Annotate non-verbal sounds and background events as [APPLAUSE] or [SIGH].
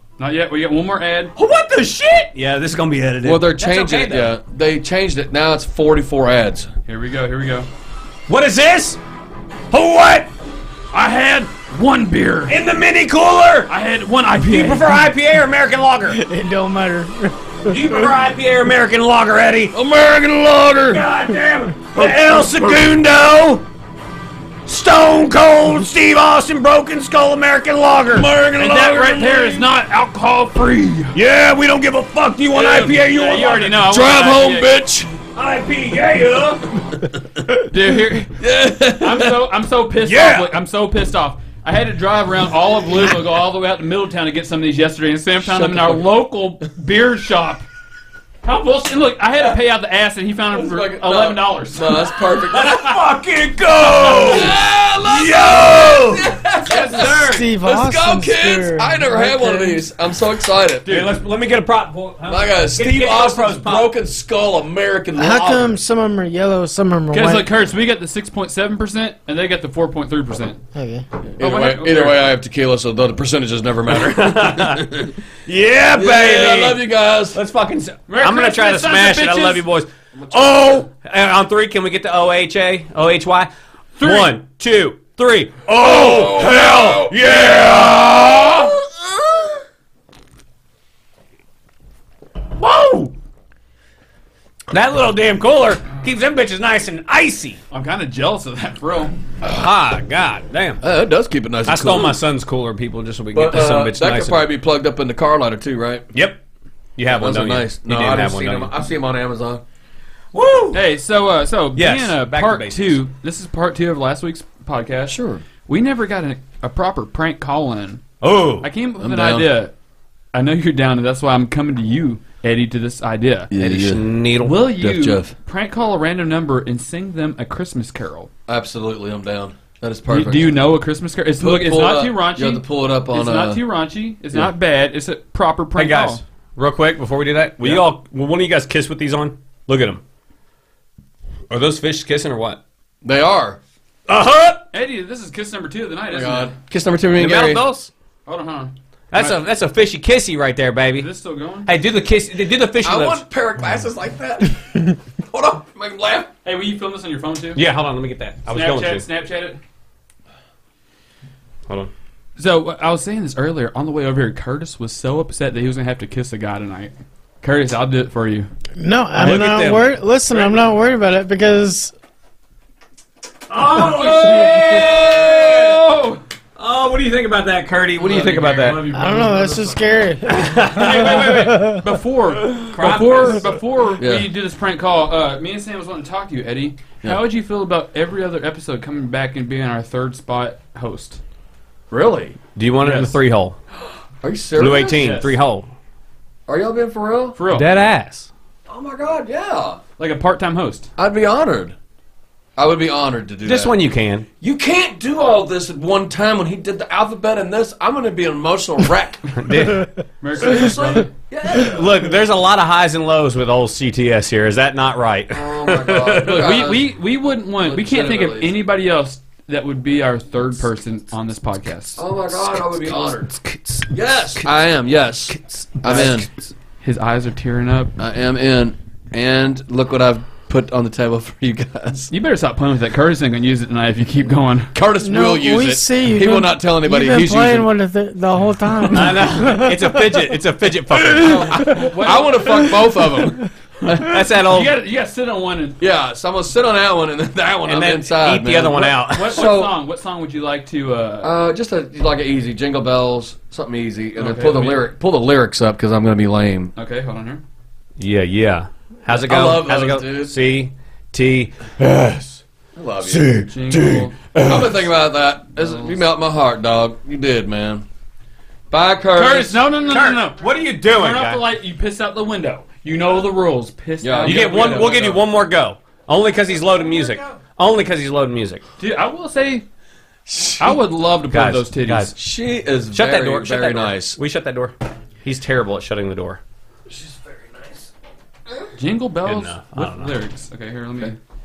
Not yet. We got one more ad. What the shit? Yeah, this is gonna be edited. Well, they're That's changing okay, it. though. Yeah, they changed it. Now it's 44 ads. Here we go. Here we go. What is this? What I had one beer. in the mini cooler? I had one Do you IPA. prefer IPA or American [LAUGHS] Lager? Do It don't matter. you prefer IPA or American Lager, Eddie? American lager. God damn it! The El Segundo. Stone Cold Steve Austin Broken Skull American Lager. American and that right there is not alcohol free. Yeah, we don't give a fuck. Do you want IPA? You Yeah, want you already know. I want Drive an home, IPA. bitch. IPA? Dude, here, I'm so I'm so pissed Yeah. off. Like, I'm so pissed off. I had to drive around all of Louisville, go all the way out to Middletown to get some of these yesterday, and Sam found them in our local beer shop. How bullshit! Look, I had to pay out the ass, and he found them for Fucking- no. eleven dollars. [LAUGHS] No, that's perfect. Fucking go! Yo! yes, [LAUGHS] Steve Let's go, Austin's kids! there. I ain't never had Right one of there. these. I'm so excited. Dude, let's, let me get a prop. Boy, huh? I got a Steve get those Austin's pros pop. broken skull American lager. How come some of them are yellow, some of them are Guys, white? like Kurtz, we got the six point seven percent, and they got the four point three percent. okay. Either Oh, way, wait, either okay. way, I have tequila, so the percentages never matter. Yeah, baby! Hey, I love you guys. Let's fucking. s Merry I'm gonna try to Christmas, sons of smash it. I bitches. love you, boys. Oh, and on three, can we get the O H A O H Y? One, two, three. Oh, hell yeah! Whoa! That little damn cooler keeps them bitches nice and icy. I'm kind of jealous of that, bro. Ah, god damn. Uh, it does keep it nice. I and stole cool. my son's cooler, people, just so we can But get this uh, some bitch that nice. could and- probably be plugged up in the car liner too, right? Yep. You have one, Those are don't you? nice. You No, did I have have one, seen don't them. I see them on Amazon. you? Woo! Hey, so uh, so Yes, being a back to part basics. two, this is part two of last week's podcast. Sure. we never got a, a proper prank call in. Oh, I came up with I'm an down. idea. I know you're down, and that's why I'm coming to you, Eddie, to this idea. needle. Will you Def Jeff. prank call a random number and sing them a Christmas carol? Absolutely, I'm down. That is Do, perfect. do you know a Christmas carol? It's, Pull- look, it's pull not up. too raunchy. You have to pull it up on. it's uh, not too raunchy. It's not bad. It's a proper Hey prank guys, call. real quick before we do that, will you all? Will one of you guys kiss with these on? Look at them. Are those fish kissing or what? They are. Uh huh. Eddie, this is kiss number two of the night, Oh my isn't God. it? Kiss number two, me and Gary. That's Hold on, hold on. a that's a fishy kissy right there, Is baby. this still going? Hey, do the kiss. Do the fishy I lips. want a pair of glasses like [LAUGHS] that. Hold on, make them laugh. Hey, will you film this on your phone too? yeah, hold on. Let me get that. I was Snapchat, going to. Snapchat it. Hold on. So uh, I was saying this earlier on the way over here. Curtis was so upset that he was gonna have to kiss a guy tonight. Curtis, I'll do it for you. No, Look I'm at not them. worried. Listen, I'm not worried about it because Oh! Oh, what do you think about that, Curdy? What do you think about that? I don't know. That's [LAUGHS] just scary. [LAUGHS] Before, before, before we do this prank call, uh, me and Sam was wanting to talk to you, Eddie. How would you feel about every other episode coming back and being our third spot host? Really? Do you want it in the Yes. three hole? Are you serious? Blue eighteen, Yes. three hole. Are y'all being for real? For real, Dead ass. Oh my God, yeah. like a part-time host. I'd be honored. I would be honored to do Just that. when you can. You can't do all this at one time. When he did the alphabet and this, I'm going to be an emotional [LAUGHS] wreck. Merry Christmas, brother. yeah. Look, there's a lot of highs and lows with old CTS here. Is that not right? Oh my God. Look, we, we, we wouldn't want. We can't think of Legitimately. anybody else that would be our third person on this podcast. Oh my god, I would be honored. Yes, I am. Yes, I'm in. His eyes are tearing up. I am in. And look what I've put on the table for you guys. [LAUGHS] You better stop playing with that. Curtis ain't gonna use it tonight if you keep going. Curtis No, will use we it. see you he will don't- not tell anybody You've been he's playing using. it. with it the, the [LAUGHS] whole time. I know. [LAUGHS] It's a fidget. It's a fidget fucker. I want to fuck both of them. That's that old. You gotta, you gotta sit on one. And [LAUGHS] what, Yeah, so I'm gonna sit on that one and then that one. and I'm then inside. eat man. the other one out. what So- song? What song would you like to? Uh, Uh, just a, like an easy jingle bells, something easy, and Okay, then pull the let me- lyric, pull the lyrics up because I'm gonna be lame. okay, hold on here. [LAUGHS] Yeah, yeah. How's it I go? love How's those, it go? dude. C T. I love you. Jingle. I've been thinking about that. This is- you melt my heart, dog. You did, man. Bye, Curtis. Curtis, no, no, no, no, no. What are you doing? Turn off guy? the light. You piss out the window. You know the rules. Piss Yeah, out. you You the get one. window. We'll give you one more go. Only because he's loading music. Only because he's loading music. Dude, I will say, I would love to play Guys, with those titties. guys, She is Shut very, that door. Shut very that door. nice. We shut that door. He's terrible at shutting the door. Jingle bells enough. I don't with know. lyrics. Okay, here, let me.